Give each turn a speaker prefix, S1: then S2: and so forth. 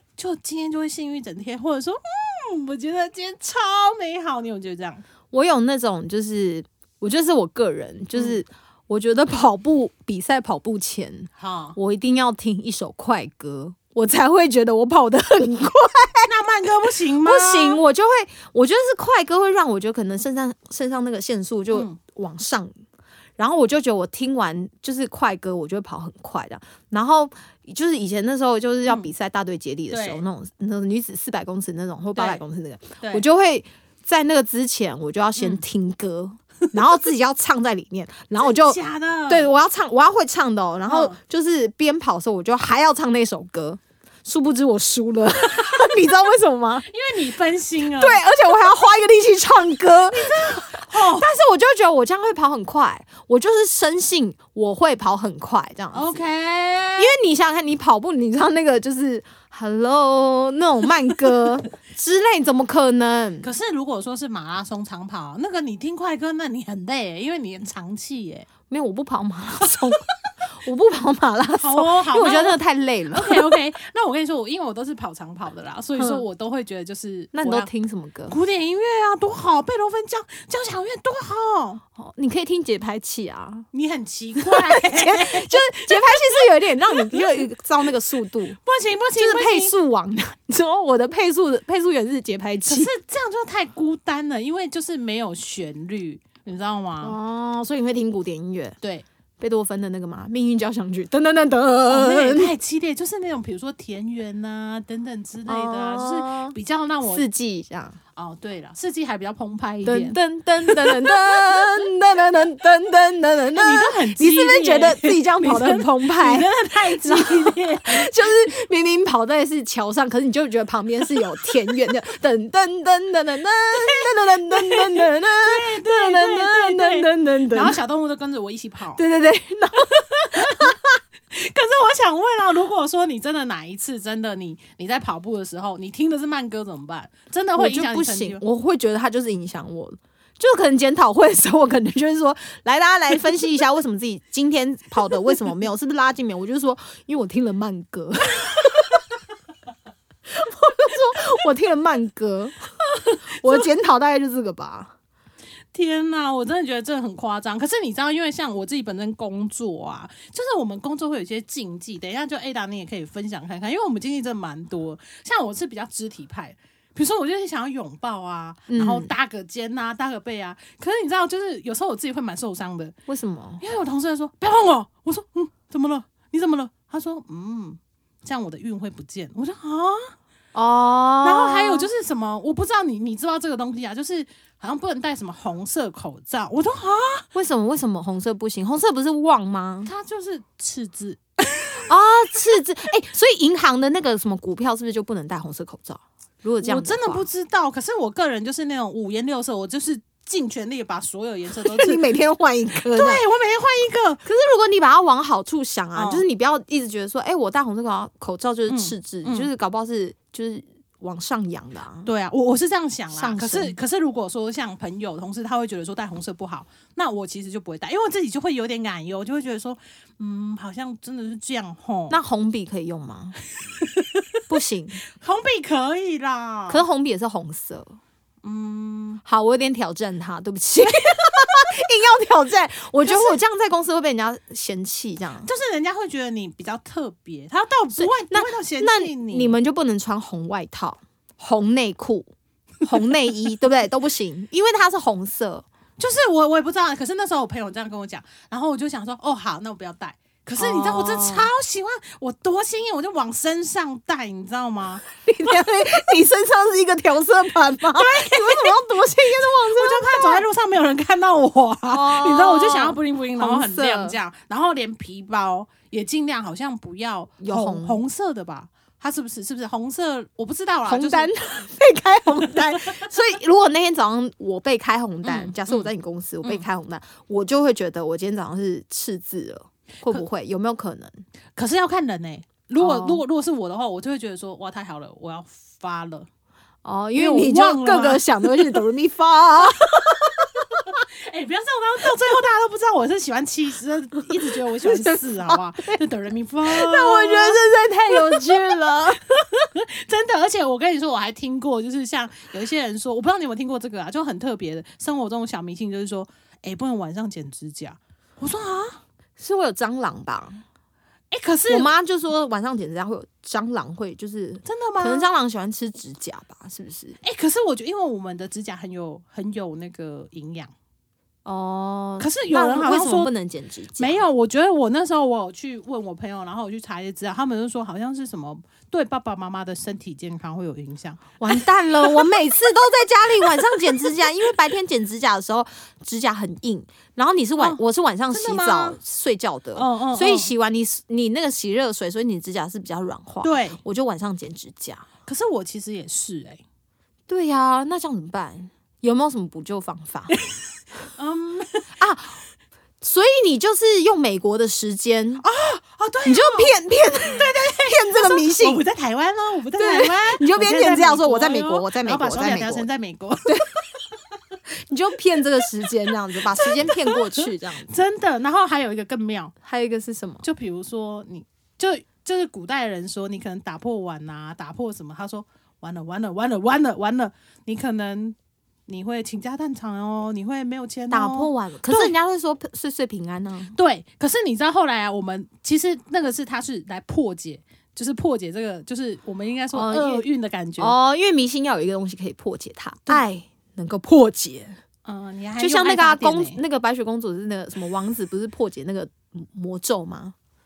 S1: 就今天就会幸运一整天，或者说嗯，我觉得今天超美好，你有觉得这样？
S2: 我有那种就是，我觉得是我个人，就是、我觉得跑步比赛跑步前，
S1: 好，
S2: 我一定要听一首快歌，我才会觉得我跑得很快。
S1: 那慢歌不行吗？
S2: 不行，，我就会，我觉得是快歌会让我觉得可能肾上肾上那个腺素就
S1: 嗯
S2: 往上，然后我就觉得我听完就是快歌，我就会跑很快的。然后就是以前那时候就是要比赛大队接力的时候，
S1: 对
S2: 那种那种女子四百公尺那种或八百公尺那个，
S1: 嗯对
S2: 我就会在那个之前我就要先
S1: 嗯
S2: 听歌， 然后自己要唱在里面，然后我就。
S1: 假的，
S2: 对，我要唱，我要会唱的哦。然后
S1: 嗯
S2: 就是边跑的时候，我就还要唱那首歌。殊不知我输了， 你知道为什么吗？
S1: 因为你分心了。
S2: 对，而且我还要花一个力气唱歌，
S1: 哦
S2: 但是我就觉得我这样会跑很快，我就是深信我会跑很快这样子。
S1: ，OK，
S2: 因为你想想看，你跑步，你知道那个就是 “hello” 那种慢 歌之类，怎么可能？
S1: 可是如果说是马拉松长跑，那 个你听快歌，那你很累耶，因为你很长气耶。
S2: 没有，我不跑马拉松， 我不跑马拉松，
S1: 好哦，好，
S2: 因为我觉得那
S1: 那
S2: 个太累 了。
S1: OK OK，那我跟你说，我因为我都是跑长跑的啦，所以说
S2: 嗯
S1: 我都会觉得就是
S2: 那你
S1: 我
S2: 都
S1: 要
S2: 听什么歌？
S1: 古典音乐啊，多好，贝多芬交交响乐多好，
S2: 哦，你可以听节拍器啊，
S1: 你很奇 怪、欸
S2: 就是节拍器是有一点让你有一照那个速 度，
S1: 不行不
S2: 就
S1: 行，
S2: 是
S1: 不
S2: 配
S1: 行
S2: 速王的。你说我的配速的配速员是节拍
S1: 可
S2: 器
S1: 是这样就太孤单了，因为就是没有旋律，你知道吗？
S2: 哦，所以你会听古典音乐，
S1: 对，
S2: 贝多芬的那 个嘛，命运交响曲，噔噔噔
S1: 哦那个
S2: 噔，
S1: 也太激烈，就是那种比如说田园呐、等等之类的、啊，就是
S2: 哦
S1: 比较让我
S2: 四季这样，
S1: 哦，对了，四季还比较澎湃一
S2: 噔
S1: 点。
S2: 噔噔噔噔噔噔噔噔噔噔噔
S1: 你
S2: 噔。
S1: 都很激
S2: 你
S1: 烈，
S2: 是不是觉得自己这样跑得很澎湃
S1: 你？真的太激烈了？
S2: 就是明明跑在是桥上，可是你就觉得旁边是有田园 的，噔噔噔噔噔噔噔噔噔噔噔噔噔噔噔噔噔噔
S1: 然后
S2: 噔，
S1: 小动物都跟着我一起跑。
S2: 对对对，然后
S1: 可是我想问啊，如果说你真的哪一次真的你你在跑步的时候，你听的是慢歌怎么办？真的
S2: 我
S1: 会影
S2: 就
S1: 响
S2: 不
S1: 你成绩
S2: 行
S1: 吗，？
S2: 我会觉得他就是影响我了。就可能检讨会的时候，我可能就是说，来大家来分析一下为什么自己今天跑的为什么没有，是不是拉筋没有？我就说，因为我听了慢歌， 我就说我听了慢歌，我的检讨大概就这个吧。
S1: 天呐，我真的觉得这很夸张。可是你知道，因为像我自己本身工作啊，就是我们工作会有一些禁忌。等一下就 A 达你也可以分享看看，因为我们禁忌真的蛮多。像我是比较肢体派，比如说我就是想要拥抱啊，然后搭个肩啊，搭个背啊。可是你知道，就是有时候我自己会蛮受伤的，
S2: 为什么？
S1: 因为我同事就说不要碰我，我说嗯，怎么了？你怎么了？他说嗯，这样我的运会不见。我说啊。
S2: 哦
S1: 然后还有就是什么，我不知道你你知道这个东西啊，就是好像不能戴什么红色口罩，我都啊，
S2: 为什么为什么红色不行？红色不是旺吗？
S1: 它就是赤字，
S2: 啊、赤字哎、所以银行的那个什么股票是不是就不能戴红色口罩？如果这样，
S1: 我真的不。知道。可是我个人就是那种五颜六色，我就是尽全力把所有颜色都
S2: 你
S1: 对
S2: 每天换一颗，
S1: 我每
S2: 对。
S1: 天换一个，
S2: 可是如果你把它往好处想啊，
S1: 嗯
S2: 就是你不要一直觉得说，哎、我戴红色口罩口罩就是赤字，
S1: 嗯嗯
S2: 就是搞不好是就是往上扬的啊。
S1: 对啊，我我是这样想啦。
S2: 上
S1: 可
S2: 升
S1: 是可是如果说像朋友同事他会觉得说戴红色不好，那我其实就不会戴，因为我自己就会有点感忧，就会觉得说，嗯，好像真的是这样吼。
S2: 那红笔可以 用吗？不行，
S1: 红笔可以啦，
S2: 可是红笔也是红色。嗯，好，我有点挑战他，对不起，硬 要挑战。我觉得我这样在公司会被人家嫌弃，这样。
S1: 就是人家会觉得你比较特别，他倒不
S2: 所以
S1: 会
S2: 那
S1: 不会到嫌
S2: 那
S1: 弃你。
S2: 你们就不能穿红外套、红内裤、红内衣，对不对？都不行，因为它是红色。
S1: 就是我我也不知道，可是那时候我朋友这样跟我讲，然后我就想说，哦好，那我不要戴。可是你知道，
S2: 哦
S1: 我真的超喜欢，我多鲜艳，我就往身上戴，你知道吗？
S2: 你身上是一个调色盘吗？对，你为什么要多鲜艳
S1: 我就怕走在路上没有人看到我啊，
S2: 哦
S1: 你知道，我就想要布灵布灵，然后很
S2: 红色
S1: 亮这样，然后连皮包也尽量好像不要
S2: 有
S1: 红
S2: 红
S1: 红色的吧？它是不是是不是红色？我不知道啦，
S2: 红单、
S1: 就是、
S2: 被开红单，所以如果那天早上我被开红单，
S1: 嗯
S2: 假设我在你公司、我被开红单，我就会觉得我今天早上是赤字了，会不会有没有可能？
S1: 可是要看人呢、如果、
S2: 哦
S1: 如果如果是我的话，我就会觉得说，哇，太好了，我要发了。
S2: 哦，
S1: 因
S2: 因
S1: 为
S2: 为
S1: 我
S2: 你就
S1: 忘了
S2: 各
S1: 嘛
S2: 个想都是哆来咪发，
S1: 哎、不要这样，到到最后大家都不知道我是喜欢七，十，一直觉得我喜欢 四，好不好？就等人民发。
S2: 但
S1: 那
S2: 我觉得这实在太有趣了。
S1: 真的，而且我跟你说，我还听过，就是像有一些人说，我不知道你有没有听过这个啊，就很特别的生活中的小迷信，就是说，哎、不能晚上剪指甲。我说啊，
S2: 是会有蟑螂吧？
S1: 哎、可是
S2: 我妈就说晚上剪指甲会有蟑螂，会就是
S1: 真的吗？
S2: 可能蟑螂喜欢吃指甲吧？是不是？
S1: 哎、可是我觉得，因为我们的指甲很有很有那个营养，
S2: 哦，
S1: 可是有人好
S2: 为
S1: 像
S2: 什么
S1: 说。
S2: 不能剪指甲？
S1: 没有，我觉得我那时候我有去问我朋友，然后我去查一些资料，他们就说好像是什么对爸爸妈妈的身体健康会有影响。
S2: 完蛋了！我每次都在家里晚上剪指甲， 因为白天剪指甲的时候指甲很硬，然后你是晚、
S1: 哦
S2: 我是晚上洗
S1: 真的
S2: 澡
S1: 吗
S2: 睡觉的，
S1: 嗯嗯，
S2: 所以
S1: 嗯
S2: 洗完你你那个洗热水，所以你指甲是比较软化。，
S1: 对，
S2: 我就晚上剪指甲。
S1: 可是我其实也是哎、
S2: 对呀、那这样怎么办？有没有什么补救方法？ 啊
S1: 嗯
S2: 所以你就是用美国的时间
S1: 哦对，
S2: 你就 骗骗对对骗这个迷
S1: 我
S2: 信
S1: 不，在台湾喽，我不在台湾，
S2: 你就边
S1: 我
S2: 边
S1: 现
S2: 这样说
S1: 美
S2: 我在美
S1: 哟
S2: 国，我在美
S1: 然后
S2: 国，
S1: 把
S2: 我
S1: 手表
S2: 在美
S1: 调
S2: 国
S1: 成，在美国，
S2: 你就骗这个时间这样子，把时间骗过去这样子。
S1: 真的。然后还有一个更妙，
S2: 还有一个是什么？
S1: 就比如说你就就是古代人说你可能打破碗呐、打破什么，他说完了完了完了完了完了，你可能你会倾家荡产哦，你会没有钱、哦，
S2: 打破碗，可是人家会说岁岁平安呢、
S1: 对，可是你知道后来啊，我们其实那个是他是来破解，就是破解这个，就是我们应该说
S2: 哦
S1: 厄运的感觉。
S2: 哦，因为迷信要有一个东西可以破解它，爱能够破解，
S1: 嗯，你还
S2: 就像那个、啊、公
S1: 公
S2: 那个白雪公主是那个什么王子，不是破解那个魔咒吗？